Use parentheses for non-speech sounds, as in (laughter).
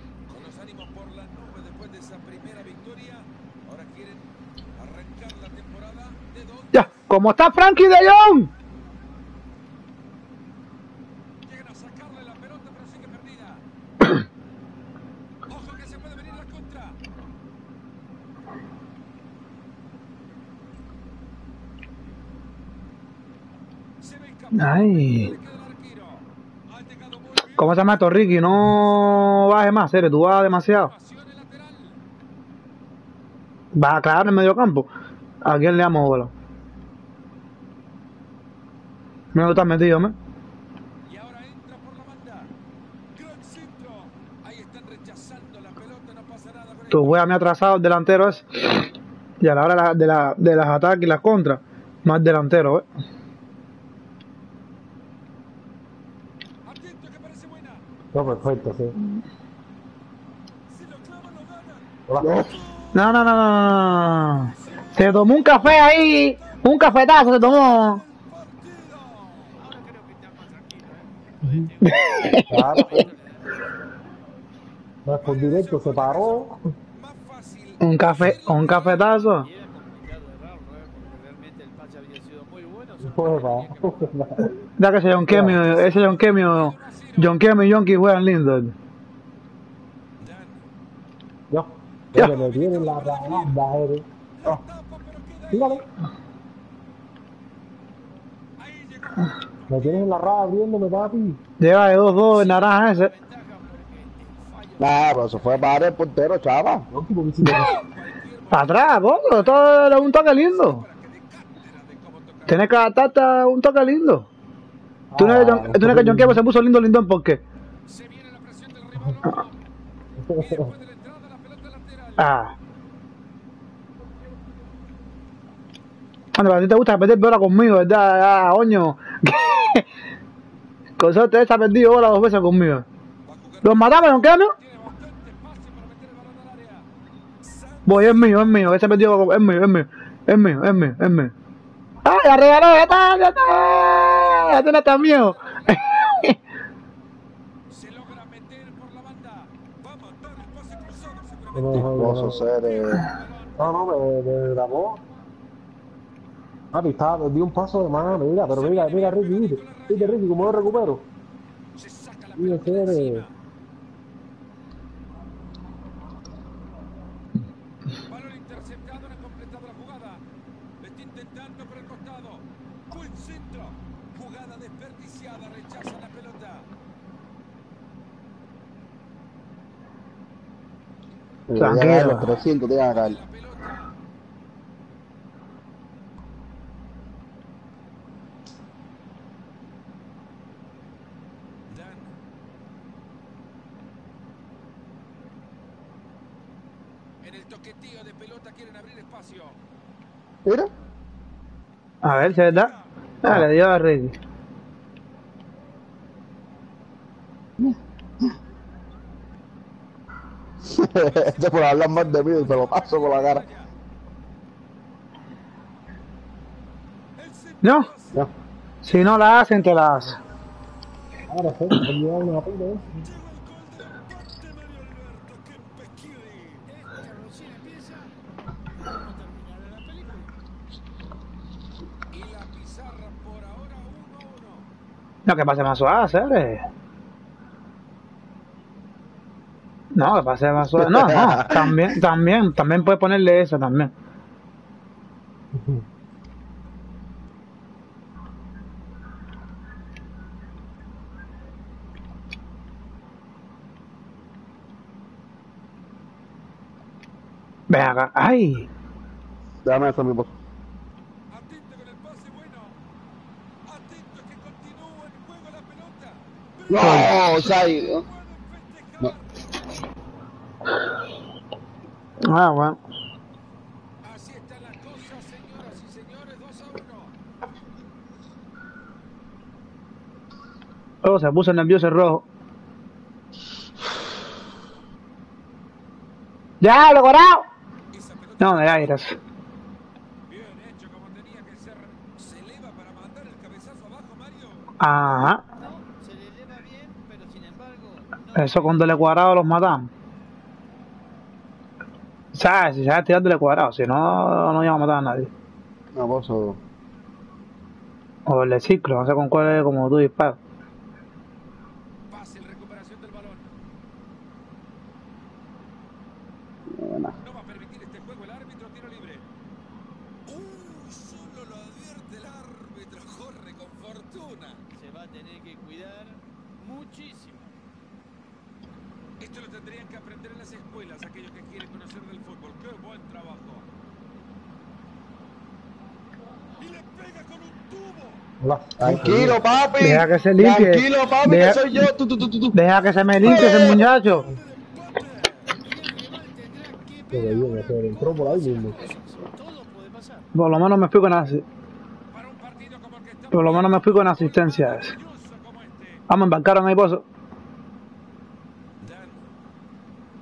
Ya, ¿cómo está Frankie de Jong? Llegan a sacarle la pelota, pero sigue perdida. Ojo que se puede venir la contra. Se ve escapando. Ay. Le queda el arquero. Ha llegado muy bien. ¿Cómo se llama esto, Ricky? No bajes más, serio, tú vas demasiado. Vas a caer en el medio campo. ¿A quién le damos bola? Me gusta metido, ¿me? Y ahora entra por la banda. Gran centro. Ahí están rechazando la pelota. No pasa nada con Tu wea me ha atrasado el delantero ese. Y a la hora de, la- de, la- de las ataques y las contras, más delantero, ¿eh? No, perfecto, sí. Si lo clavan, lo ganan. Hola. No, no, no, no, no, no. Se tomó un café ahí. Un cafetazo se tomó. Ahora creo que está más tranquilo, ¿eh? Claro. (laughs) No directo, se paró. Un café, un cafetazo. Y era complicado errarlo, ¿eh? Porque realmente el pase había sido muy bueno. Un juega. Da que ese John Kemio, ese John Kemio, John Kemio y Yonki juegan lindo. Yo, Ya. que me tienen la eres. Tienes en la raya abriéndome, papi. Lleva de 2-2 el naranja ese. Nah, pero se fue para el portero, chava. Para atrás, poco, esto era un toque lindo. Tienes que adaptarte a un toque lindo. Tú no eres eres que Kemio se puso lindo lindón porque. (laughs) Ah. Bueno, a ti te gusta perder bola conmigo, ¿verdad? Ah, coño. (laughs) Con eso ustedes se ha perdido bola dos veces conmigo. ¿Los matamos, John Kemio? Tiene bastante espacio para meter el balón al área. Sánchez Voy, es mío, es mío, ese perdido es mío, es mío, es mío, es mío, es mío. ¡Ah, regaló! ¡Ya está! ¡Ya está! ¡Ya tiene hasta miedo! se logra meter por la banda. Va a mandar el pase cruzado No, seguramente. no, no, eh, me, me grabó. Papi, estaba, di un paso de mano, mira, pero mira, mira, Ricky, viste, Ricky, como yo recupero. Se saca la Mira, pelota de ese encima. Balón interceptado, no ha completado la jugada. Le está intentando por el costado. Buen centro. Jugada desperdiciada, rechaza la pelota. Tranquilo. ya los 300 te van a caer. La pelota. Dan. En el toqueteo de pelota quieren abrir espacio. Mira. A ver, ¿si es verdad? Ah, le dio a Ricky. (laughs) Este por hablar más de mí, te lo paso por la cara. ¿No? Ya, Si no la hacen, te la hacen. ahora sí, una pila, ¿eh? Llegó el gol de empate, Mario Alberto Kempesquiri. Recién empieza. No terminará la película. Y la pizarra por ahora 1-1. No, que pase más suave, ¿sabes? No, que pase más suave. No, no, (laughs) también, también, también puedes ponerle eso también. Ven acá, ay, Déjame eso, mi voz. Atento con el pase bueno. Atento que continúa en juego la pelota. No, Sai. Pueden festejar. Ah, bueno. Así están las cosas, señoras y señores. 2 a 1. Oh, se puso nervioso el rojo. ¡Ya, lo corado! No, de aires. bien hecho como tenía que ser. Se eleva para mandar el cabezazo abajo, Mario. Ajá. No, se le eleva bien, pero sin embargo, no Eso con doble cuadrado los matamos. ¿Sabes? Si sabes tirar doble cuadrado, si no, no iba a matar a nadie. No, vos o- O el de ciclo, no sé con cuál es como tú disparas. Pase en recuperación del balón. Buena. No va a permitir este juego el árbitro. Tiro libre. Uy, solo lo advierte el árbitro. Corre con fortuna. se va a tener que cuidar muchísimo. Esto lo tendrían que aprender en las escuelas, aquellos que quieren conocer del fútbol. ¡Qué buen trabajo! Y le pega con un tubo. Hola. Tranquilo, papi. Deja que se limpie. Tranquilo, papi, Deja- que soy yo. Tú, tú, tú. Deja que se me limpie ese muchacho. Entró por ahí mismo. Por lo menos me fui con estamos por lo menos me fui con asistencia. ese. Vamos, embarcaron ahí, pozo. Dan,